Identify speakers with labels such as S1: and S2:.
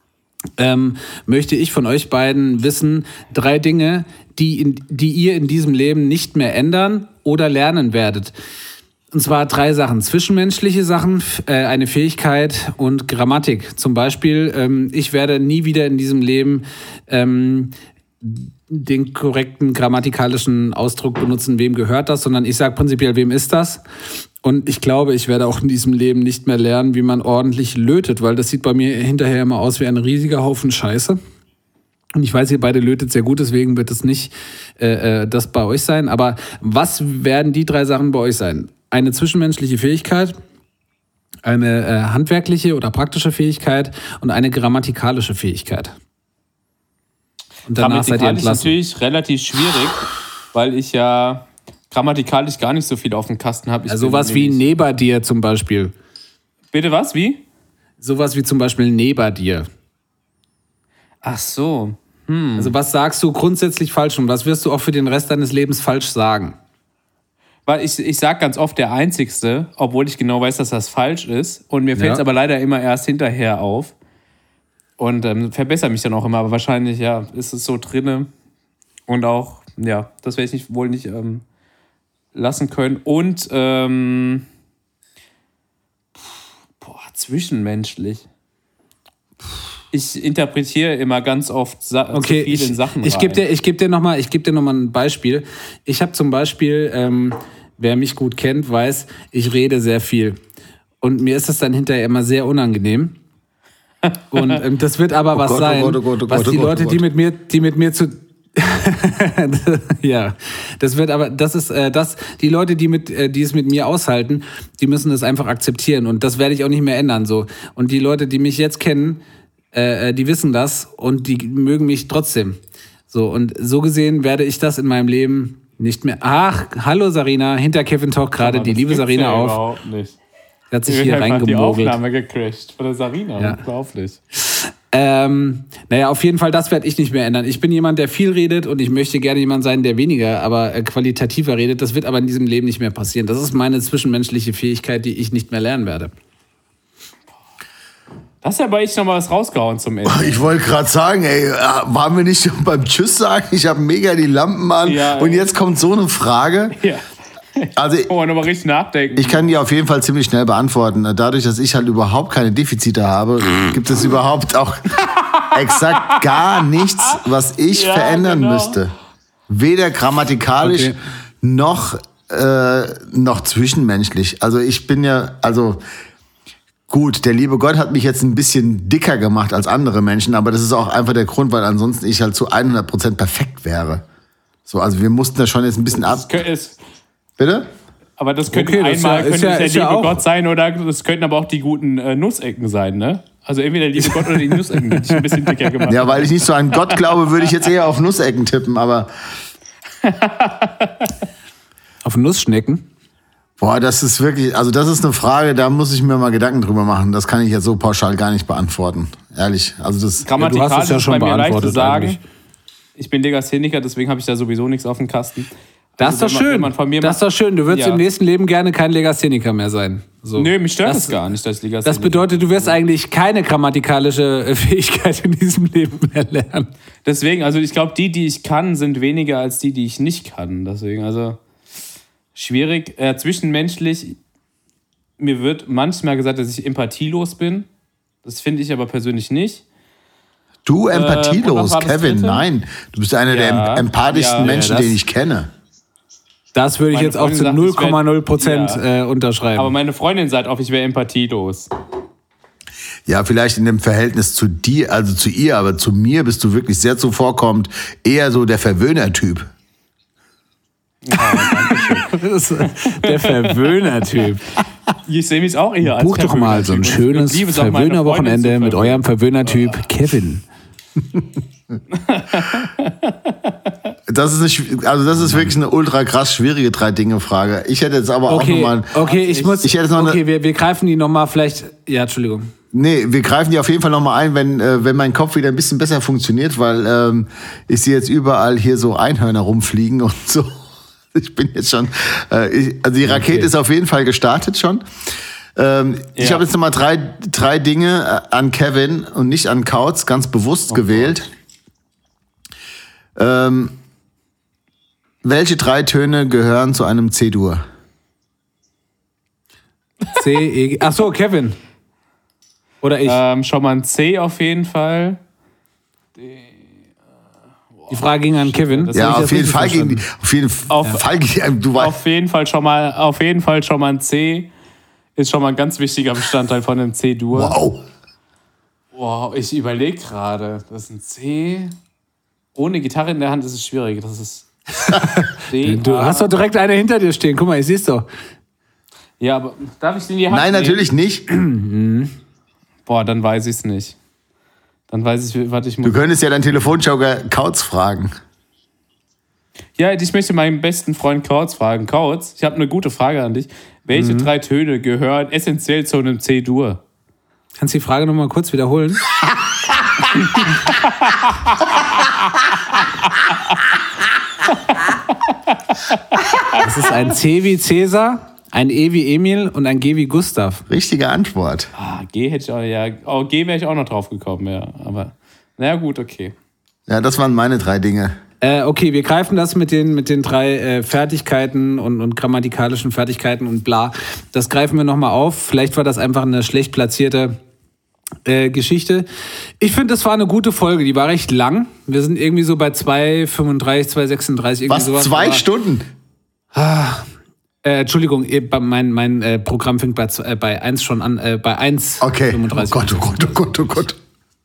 S1: ähm, möchte ich von euch beiden wissen, drei Dinge, die, in, die ihr in diesem Leben nicht mehr ändern oder lernen werdet. Und zwar drei Sachen. Zwischenmenschliche Sachen, äh, eine Fähigkeit und Grammatik. Zum Beispiel, ähm, ich werde nie wieder in diesem Leben ähm, den korrekten grammatikalischen Ausdruck benutzen, wem gehört das, sondern ich sage prinzipiell, wem ist das? Und ich glaube, ich werde auch in diesem Leben nicht mehr lernen, wie man ordentlich lötet, weil das sieht bei mir hinterher immer aus wie ein riesiger Haufen Scheiße. Und ich weiß, ihr beide lötet sehr gut, deswegen wird es nicht äh, äh, das bei euch sein. Aber was werden die drei Sachen bei euch sein? Eine zwischenmenschliche Fähigkeit, eine äh, handwerkliche oder praktische Fähigkeit und eine grammatikalische Fähigkeit. Und danach seid ihr
S2: Grammatikalisch
S1: entlassen.
S2: natürlich relativ schwierig, weil ich ja grammatikalisch gar nicht so viel auf dem Kasten habe. Bin
S1: sowas wie neben dir zum Beispiel.
S2: Bitte was? Wie?
S1: Sowas wie zum Beispiel neben dir.
S2: Ach so.
S1: Also was sagst du grundsätzlich falsch und was wirst du auch für den Rest deines Lebens falsch sagen?
S2: Weil ich, ich sage ganz oft der Einzigste, obwohl ich genau weiß, dass das falsch ist. Und mir fällt es
S1: Ja.
S2: aber leider immer erst hinterher auf. Und ähm, verbessere mich dann auch immer. Aber wahrscheinlich, ja, ist es so drinne. Und auch, ja, das werde ich nicht, wohl nicht ähm, lassen können. Und, ähm, boah, zwischenmenschlich. Ich interpretiere immer ganz oft Sa
S1: Okay,
S2: in
S1: ich,
S2: Sachen
S1: ich gebe dir, ich geb dir nochmal geb dir noch mal ein Beispiel. Ich habe zum Beispiel, ähm, wer mich gut kennt, weiß, ich rede sehr viel. Und mir ist das dann hinterher immer sehr unangenehm. Und ähm, das wird aber was
S3: Gott, oh
S1: sein,
S3: Gott, oh Gott, oh
S1: was
S3: Gott, oh
S1: die
S3: oh
S1: Leute,
S3: Gott.
S1: die mit mir, die mit mir zu ja, das wird aber, das ist äh, das, die Leute, die mit, äh, die es mit mir aushalten, die müssen das einfach akzeptieren und das werde ich auch nicht mehr ändern so. Und die Leute, die mich jetzt kennen, äh, äh, die wissen das und die mögen mich trotzdem. So und so gesehen werde ich das in meinem Leben nicht mehr. Ach, hallo Sarina, hinter Kevin Talk gerade die liebe Sarina
S2: ja
S1: auf,
S2: Überhaupt nicht.
S1: hat sich
S2: Mir
S1: hier
S2: einfach die
S1: reingemogelt.
S2: Aufnahme gecrashed von der Sarina.
S1: Ja.
S2: Unglaublich.
S1: Ähm, naja, auf jeden Fall, das werde ich nicht mehr ändern. Ich bin jemand, der viel redet und ich möchte gerne jemand sein, der weniger, aber äh, qualitativer redet. Das wird aber in diesem Leben nicht mehr passieren. Das ist meine zwischenmenschliche Fähigkeit, die ich nicht mehr lernen werde.
S2: Das ist ja bei ich noch mal was rausgehauen zum Ende.
S3: Ich wollte gerade sagen, ey, äh, waren wir nicht schon beim Tschüss sagen? Ich habe mega die Lampen an.
S2: Ja,
S3: und
S2: ey.
S3: jetzt kommt so eine Frage.
S2: Ja.
S3: Also
S2: Oh, nochmal richtig nachdenken.
S3: ich kann die auf jeden Fall ziemlich schnell beantworten. Dadurch, dass ich halt überhaupt keine Defizite habe, gibt es überhaupt auch exakt gar nichts, was ich
S2: Ja,
S3: verändern
S2: genau.
S3: müsste. Weder grammatikalisch
S1: Okay.
S3: noch, äh, noch zwischenmenschlich. Also ich bin ja, also gut, der liebe Gott hat mich jetzt ein bisschen dicker gemacht als andere Menschen, aber das ist auch einfach der Grund, weil ansonsten ich halt zu 100% perfekt wäre. So, also wir mussten da schon jetzt ein bisschen ab.
S2: Ist,
S3: Bitte?
S2: aber das könnte
S1: Okay, das ist
S2: einmal
S1: ja- ist
S2: könnte
S1: ja-
S2: der
S1: ja
S2: liebe
S1: auch-
S2: Gott sein oder das könnten aber auch die guten äh, Nussecken sein, ne? Also entweder der liebe Gott oder die Nussecken, die dich ein bisschen dicker gemacht
S3: Ja, weil ich nicht so an Gott glaube, würde ich jetzt eher auf Nussecken tippen, aber
S1: Auf Nussschnecken.
S3: Boah, das ist wirklich, also das ist eine Frage, da muss ich mir mal Gedanken drüber machen. Das kann ich jetzt so pauschal gar nicht beantworten. Ehrlich. Also das.
S2: Grammatikalisch
S1: Ja, du hast es ja
S2: ist
S1: schon
S2: bei mir leicht zu
S1: beantwortet
S2: sagen.
S1: eigentlich.
S2: Ich bin Legastheniker, deswegen habe ich da sowieso nichts auf dem Kasten.
S1: Das ist
S2: Also,
S1: doch
S2: man-
S1: schön.
S2: man von mir
S1: das ist doch schön. Du wirst
S2: Ja.
S1: im nächsten Leben gerne kein Legastheniker mehr sein. So.
S2: Nö, mich stört
S1: das,
S2: das gar nicht, dass ich Legastheniker
S1: Das bedeutet, du wirst eigentlich keine grammatikalische äh, Fähigkeit in diesem Leben mehr lernen.
S2: Deswegen, also ich glaube, die, die ich kann, sind weniger als die, die ich nicht kann. Deswegen, also schwierig. Äh, zwischenmenschlich, mir wird manchmal gesagt, dass ich empathielos bin. Das finde ich aber persönlich nicht.
S3: Du
S2: und
S3: empathielos,
S2: das
S3: Kevin.
S2: dritte?
S3: Nein, du bist einer der
S2: Ja,
S3: em- empathischsten
S2: ja,
S3: Menschen,
S1: ja, das-
S3: den ich kenne.
S1: Das würde ich
S2: Meine
S1: jetzt auch zu
S2: Freundin ich werd-
S1: 0,0 Prozent
S2: Ja.
S1: äh, unterschreiben.
S2: Aber meine Freundin sagt auch, ich wäre empathielos.
S3: Ja, vielleicht in dem Verhältnis zu dir, also zu ihr, aber zu mir bist du wirklich sehr zuvorkommend, eher so der Verwöhner-Typ.
S1: Das ist der Verwöhner-Typ.
S2: Ich sehe mich auch eher als
S1: Buch doch mal so ein schönes
S2: auch,
S1: Verwöhner-Wochenende mit eurem Verwöhner-Typ Kevin.
S3: Das ist, eine, schw- also das ist wirklich eine ultra krass schwierige Drei-Dinge-Frage. Ich hätte jetzt aber auch
S1: Okay,
S3: nochmal.
S1: okay, ich muss.
S3: ich hätte noch eine-
S1: okay, wir, wir greifen die nochmal vielleicht. Ja, Entschuldigung.
S3: Nee, wir greifen die auf jeden Fall nochmal ein, wenn, äh, wenn mein Kopf wieder ein bisschen besser funktioniert, weil ähm, ich sehe jetzt überall hier so Einhörner rumfliegen und so. Ich bin jetzt schon. Äh, ich, also die Rakete
S1: Okay.
S3: ist auf jeden Fall gestartet schon. Ähm, Ich
S2: Ja.
S3: habe jetzt nochmal drei, drei Dinge äh, an Kevin und nicht an Kautz ganz bewusst gewählt. Ähm, welche drei Töne gehören zu einem C-Dur?
S1: C, E, G. Ach so, Kevin. Oder ich.
S2: Ähm, schon mal ein C auf jeden Fall.
S1: Die Frage ging an Kevin.
S2: das
S3: Ja, auf jeden Fall
S1: verstanden?
S3: auf jeden
S2: Auf-
S3: Fall gegen du weißt.
S2: Auf jeden Fall schon mal, auf jeden Fall schon mal ein C. Ist schon mal ein ganz wichtiger Bestandteil von einem C-Dur.
S3: Wow.
S2: Wow, ich überlege gerade. Das ist ein C. Ohne Gitarre in der Hand ist es schwierig. Das ist D.
S1: Du
S2: A.
S1: hast doch direkt eine hinter dir stehen. Guck mal, ich sieh's doch.
S2: Ja, aber darf ich den in die Hand
S3: Nein,
S2: nehmen?
S3: natürlich nicht.
S2: Boah, dann weiß ich es nicht. Dann weiß ich, warte, ich
S3: Du
S2: muss.
S3: könntest ja deinen Telefonjoker Kautz fragen.
S2: Ja, ich möchte meinen besten Freund Kautz fragen. Kautz, ich habe eine gute Frage an dich. Welche
S3: Mhm.
S2: drei Töne gehören essentiell zu einem C-Dur?
S1: Kannst du die Frage nochmal kurz wiederholen? Das ist ein C wie Cäsar, ein E wie Emil und ein G wie Gustav.
S3: Richtige Antwort.
S2: Ah, G hätte ich auch, ja. Oh, G wäre ich auch noch drauf gekommen, ja. Aber, naja, gut, okay.
S3: Ja, das waren meine drei Dinge.
S1: Äh, okay, wir greifen das mit den, mit den drei äh, Fertigkeiten und, und grammatikalischen Fertigkeiten und bla. Das greifen wir nochmal auf. Vielleicht war das einfach eine schlecht platzierte äh, Geschichte. Ich finde, das war eine gute Folge. Die war recht lang. Wir sind irgendwie so bei 2,35, 2,36. irgendwie
S3: Was?
S1: sowas.
S3: Zwei
S1: Aber-
S3: Stunden?
S1: Äh, Entschuldigung, mein, mein äh, Programm fängt bei, äh, bei 1 schon an. Äh, bei 1,35.
S3: Okay. Oh Gott, oh Gott, oh Gott, oh Gott.